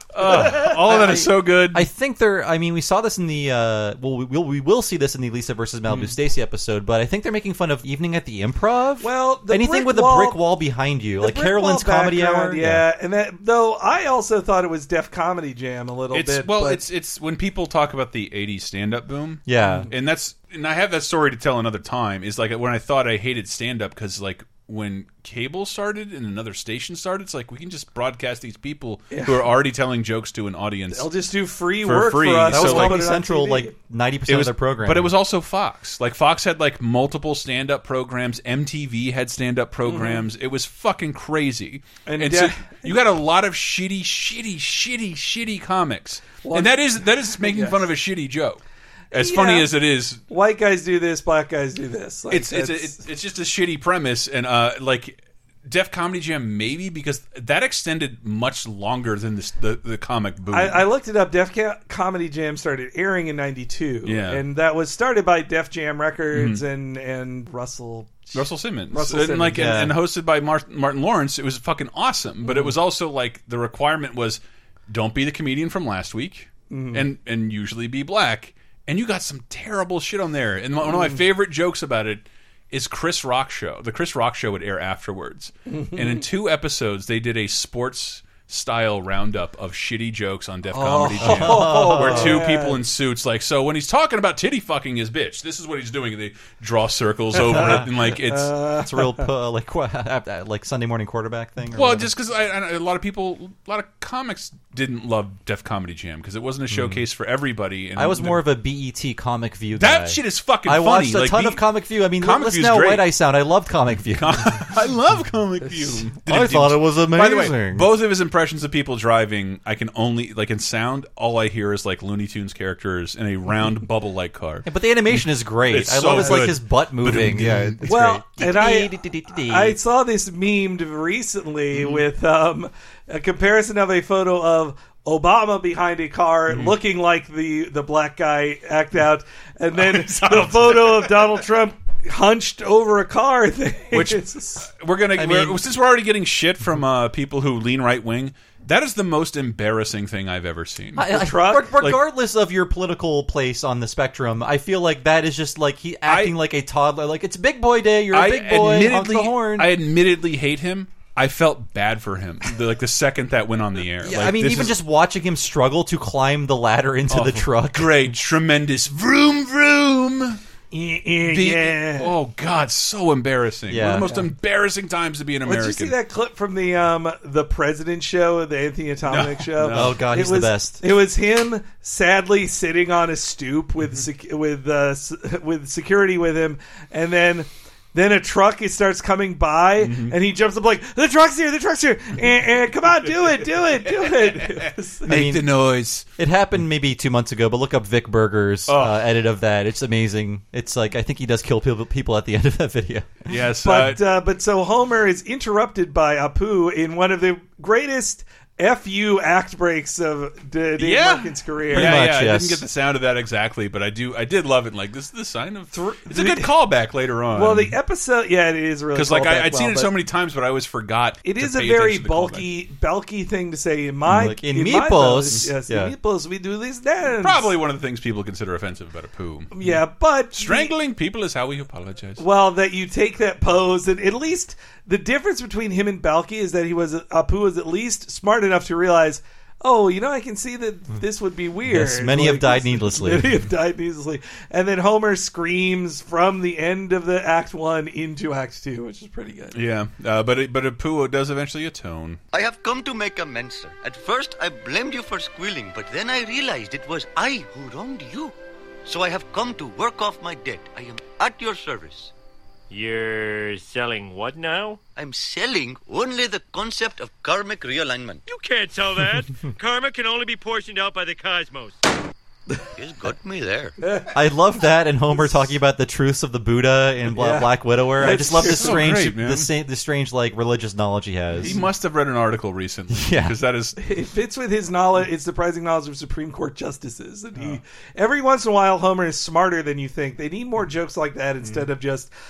I think they're. I mean, we saw this in the. Uh, well, we will, we will see this in the Lisa versus Malibu Hmm. Mm. Stacy episode, but I think they're making fun of Evening at the Improv. Well, the anything brick with a wall- brick wall behind you, The like brick Carolyn's wall Comedy background, Hour. Yeah, and that though I also thought it was Def Comedy Jam a little It's bit. well, but it's it's when people talk about the '80s stand-up boom. Yeah. and that's and I have that story to tell another time. Is like when I thought I hated stand-up because like when cable started and another station started, it's like we can just broadcast these people Yeah. who are already telling jokes to an audience. They'll just do free for work free. for us. That was We'll like put it on Central, TV. like, 90% It of was- their programming. But it was also Fox. Like Fox had like multiple stand-up programs. MTV had stand-up programs. It was fucking crazy. And, Mm-hmm. And so de- you got a lot of shitty, shitty, shitty, shitty comics. Well, and that is that is making fun of a shitty joke. As funny Yeah. as it is, White guys do this, black guys do this. Like, it's it's, that's- it's it's just a shitty premise and uh like. Def Comedy Jam, maybe because that extended much longer than this, the the comic boom. I, I looked it up. Def Ca- Comedy Jam started airing in '92, Yeah. Mm-hmm. and that was started by Def Jam Records and and Russell Russell Simmons. Russell and Simmons. like and- Yeah. and, hosted by Mar- Martin Lawrence. It was fucking awesome, but it was also like the requirement was don't be the comedian from last week Mhm. and and usually be black. And you got some terrible shit on there. And one of my Mhm. favorite jokes about it is Chris Rock show. The Chris Rock show would air afterwards. and Mm-hmm. in two episodes they did a sports style roundup of shitty jokes on Def Comedy Oh, Jam where two man. people in suits like so when he's talking about titty fucking his bitch this is what he's doing they draw circles over it and like it's it's a real uh, like qu- like Sunday morning quarterback thing. or Well, whatever. just because I, I, a lot of people, a lot of comics didn't love Def Comedy Jam because it wasn't a showcase for everybody. And Hmm. I was more of a BET Comic View. Um, That guy. shit is fucking I watched funny, a like, ton B- of Comic View. I mean, Comic listen View's how great. white I sound. I love Comic View. I love Comic View. I thought it was By the way, amazing. both of his impressions of people driving, I can only like in sound, all I hear is like Looney Tunes characters in a round bubble like car. but the animation is great. It's I so love his like good. his butt moving. yeah, it's well, great. and I, I saw this memed recently Mm-hmm. with um, a comparison of a photo of Obama behind a car Mm-hmm. looking like the, the black guy act out, and then the photo of Donald Trump hunched over a car. Thing. Which- It's- We're gonna I we're- mean- since we're already getting shit from uh, people who lean right wing. That is the most embarrassing thing I've ever seen. I- I- reg- Like- regardless of your political place on the spectrum, I feel like that is just like he acting like a toddler. Like it's big boy day. You're a I big boy. Honk admittedly, the horn. I admittedly hate him. I felt bad for him. The, like the second that went on the air. Yeah, Like, I mean, this even is Oh, just watching him struggle to climb the ladder into the awful. truck. Great, tremendous. Vroom vroom. Be- Oh God, so embarrassing. One of Yeah. the most Yeah. embarrassing times to be an Did American. you see that clip from the um the President Show, the Anthony Atomic No, Show? no. Oh, God, It he's the was- best. It was him sadly sitting on a stoop with Mm-hmm. sec- with uh, s- with security with him, and then. Then a truck it starts coming by, Mm-hmm. and he jumps up like the truck's here, the truck's here, and, and come on, do it, do it, do it. It was- the noise. It happened maybe two months ago, but look up Vic Berger's uh, edit of that. It's amazing. It's like I think he does kill people, people at the end of that video. Yes, But uh, but so Homer is interrupted by Apu in one of the greatest fu act breaks of D- Dave Yeah. Merkin's career. yeah, yeah, I didn't get the sound of that exactly, but I do. I did love it. Like this is the sign of. It's a good callback later on. e- Well, the episode, yeah, it is really because Um, like I, callback I'd seen well, it but so many times, but I always forgot. It to is a pay very attention to the bulky, bulky thing to say in my Like, in my meeples. bones, Yes, Yeah. in meeples, we do this dance. Probably one of the things people consider offensive about a poo. Yeah, but strangling people is how we apologize. Well, that you take that pose, and at least the difference between him and Balky is that he was Apu was at least smart enough to realize oh, you know, I can see that Hmm. this would be weird. Yes, many have died needlessly. Many have died needlessly. And then Homer screams from the end of the Act One into Act Two, which is pretty good. Yeah, uh, but it, but Apuo does eventually atone. I have come to make amends, sir. At first, I blamed you for squealing, but then I realized it was I who wronged you. So I have come to work off my debt. I am at your service. You're selling what now? I'm selling only the concept of karmic realignment. You can't sell that. Karma can only be portioned out by the cosmos. He's got me there. I love that and Homer talking about the truths of the Buddha and Bla- Yeah. Black Widower. I That's just love this just so strange, great, man. the, sa- the strange like religious knowledge he has. Mm-hmm. He must have read an article recently. Yeah. because that is It fits with his knowledge, his surprising knowledge of Supreme Court justices. And he, every once in a while, Homer is smarter than you think. They need more jokes like that instead of just